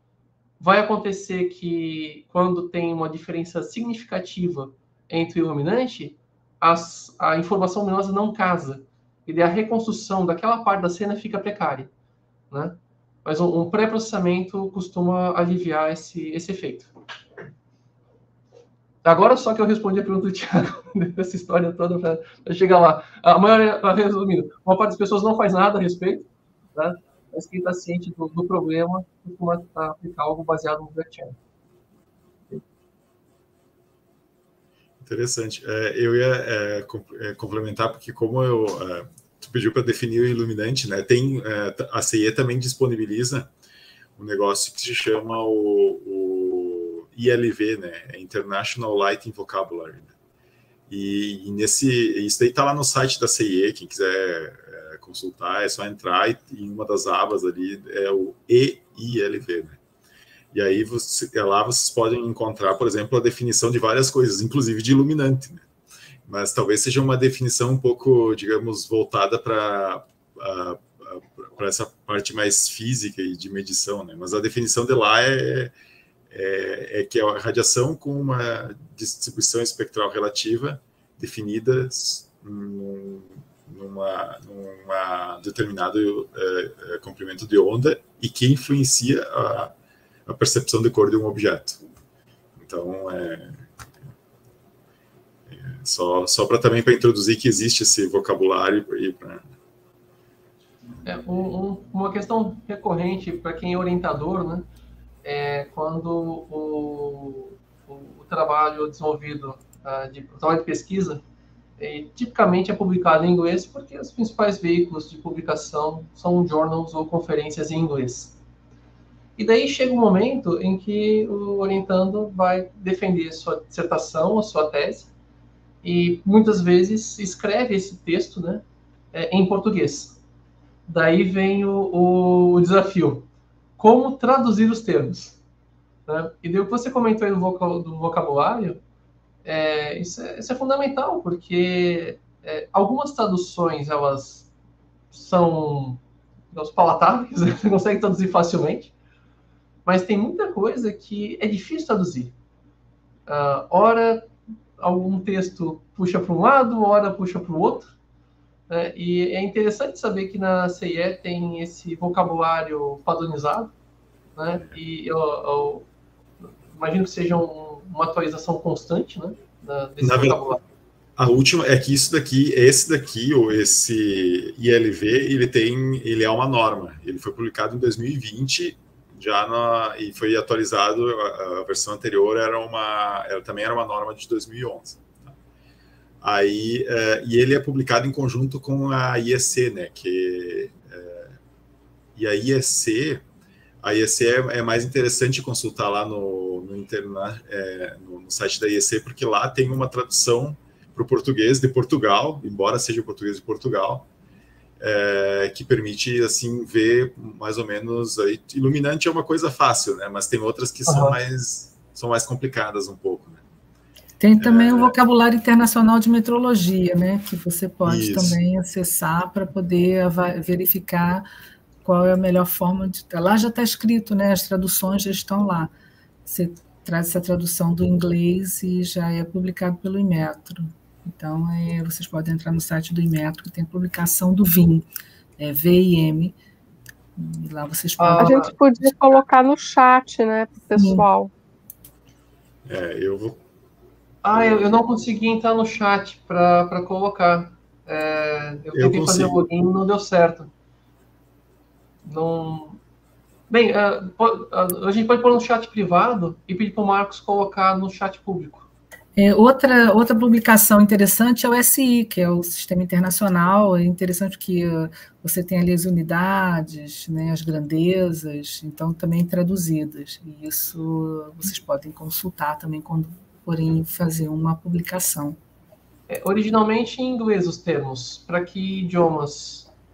Vai acontecer que quando tem uma diferença significativa entre o iluminante, as, a informação luminosa não casa. E a reconstrução daquela parte da cena fica precária. Né? Mas um, um pré-processamento costuma aliviar esse, esse efeito. Agora só que eu respondi a pergunta do Thiago, dessa história toda, para chegar lá. A maioria, resumindo, uma parte das pessoas não faz nada a respeito, tá? mas quem está ciente do, do, problema costuma aplicar algo baseado no blockchain. Interessante. É, eu ia é, é complementar, porque como eu, é, tu pediu para definir o iluminante, né? Tem, é, a CIE também disponibiliza um negócio que se chama o, o ILV, né? É International Lighting Vocabulary. Né? E, e, nesse, isso daí está lá no site da CIE, quem quiser é, consultar, é só entrar e em uma das abas ali é o EILV, né? E aí você, é lá vocês podem encontrar, por exemplo, a definição de várias coisas, inclusive de iluminante, né? Mas talvez seja uma definição um pouco, digamos, voltada para para essa parte mais física e de medição, né? Mas a definição de lá é, é, é, que é a radiação com uma distribuição espectral relativa definida num, numa, numa determinado é, é, comprimento de onda e que influencia a, a, percepção de cor de um objeto. Então, é, é só, só para também para introduzir que existe esse vocabulário e para é, um, um, uma questão recorrente para quem é orientador, né? É quando o, o, o trabalho desenvolvido uh, de trabalho de pesquisa é, tipicamente é publicado em inglês porque os principais veículos de publicação são journals ou conferências em inglês. E daí chega um momento em que o orientando vai defender sua dissertação ou sua tese e muitas vezes escreve esse texto né, é, em português. Daí vem o, o desafio como traduzir os termos. Né? E daí o que você comentou aí do, vocabulário, é, isso, é, isso, é, fundamental, porque é, algumas traduções, elas são digamos, palatáveis, né? você consegue traduzir facilmente, mas tem muita coisa que é difícil traduzir. Uh, ora, algum texto puxa para um lado, ora puxa para o outro, né? E é interessante saber que na CIE tem esse vocabulário padronizado, né? E eu, eu imagino que seja um, uma atualização constante, né? desse na vocabulário. A última é que isso daqui, esse daqui, ou esse ILV, ele tem, ele é uma norma. Ele foi publicado em 2020, já na, e foi atualizado. A, a versão anterior era uma, era, também era uma norma de 2011. Aí, uh, e ele é publicado em conjunto com a IEC, né? Que, uh, e a IEC, a IEC é, é, mais interessante consultar lá no, no, interna, é, no, no, site da IEC, porque lá tem uma tradução para o português de Portugal, embora seja o português de Portugal, é, que permite assim ver mais ou menos. Aí, iluminante é uma coisa fácil, né? Mas tem outras que uhum. são mais são mais complicadas um pouco. Né? Tem também é... o vocabulário internacional de metrologia, né, que você pode Isso. também acessar para poder verificar qual é a melhor forma de. Lá já está escrito, né? As traduções já estão lá. Você traz essa tradução do inglês e já é publicado pelo Imetro. Então, é, vocês podem entrar no site do Imetro, que tem publicação do VIM, é VIM. E lá vocês podem. A gente podia colocar no chat, né, para o pessoal. É, eu vou ah, eu, eu não consegui entrar no chat para colocar. É, eu tentei fazer o login não deu certo. Não. Bem, uh, uh, a gente pode pôr no chat privado e pedir para o Marcos colocar no chat público. É, outra, outra publicação interessante é o SI, que é o Sistema Internacional. É interessante que uh, você tem ali as unidades, né, as grandezas, então também traduzidas. E isso vocês podem consultar também quando forem fazer uma publicação. É, originalmente em inglês os termos, para que idiomas?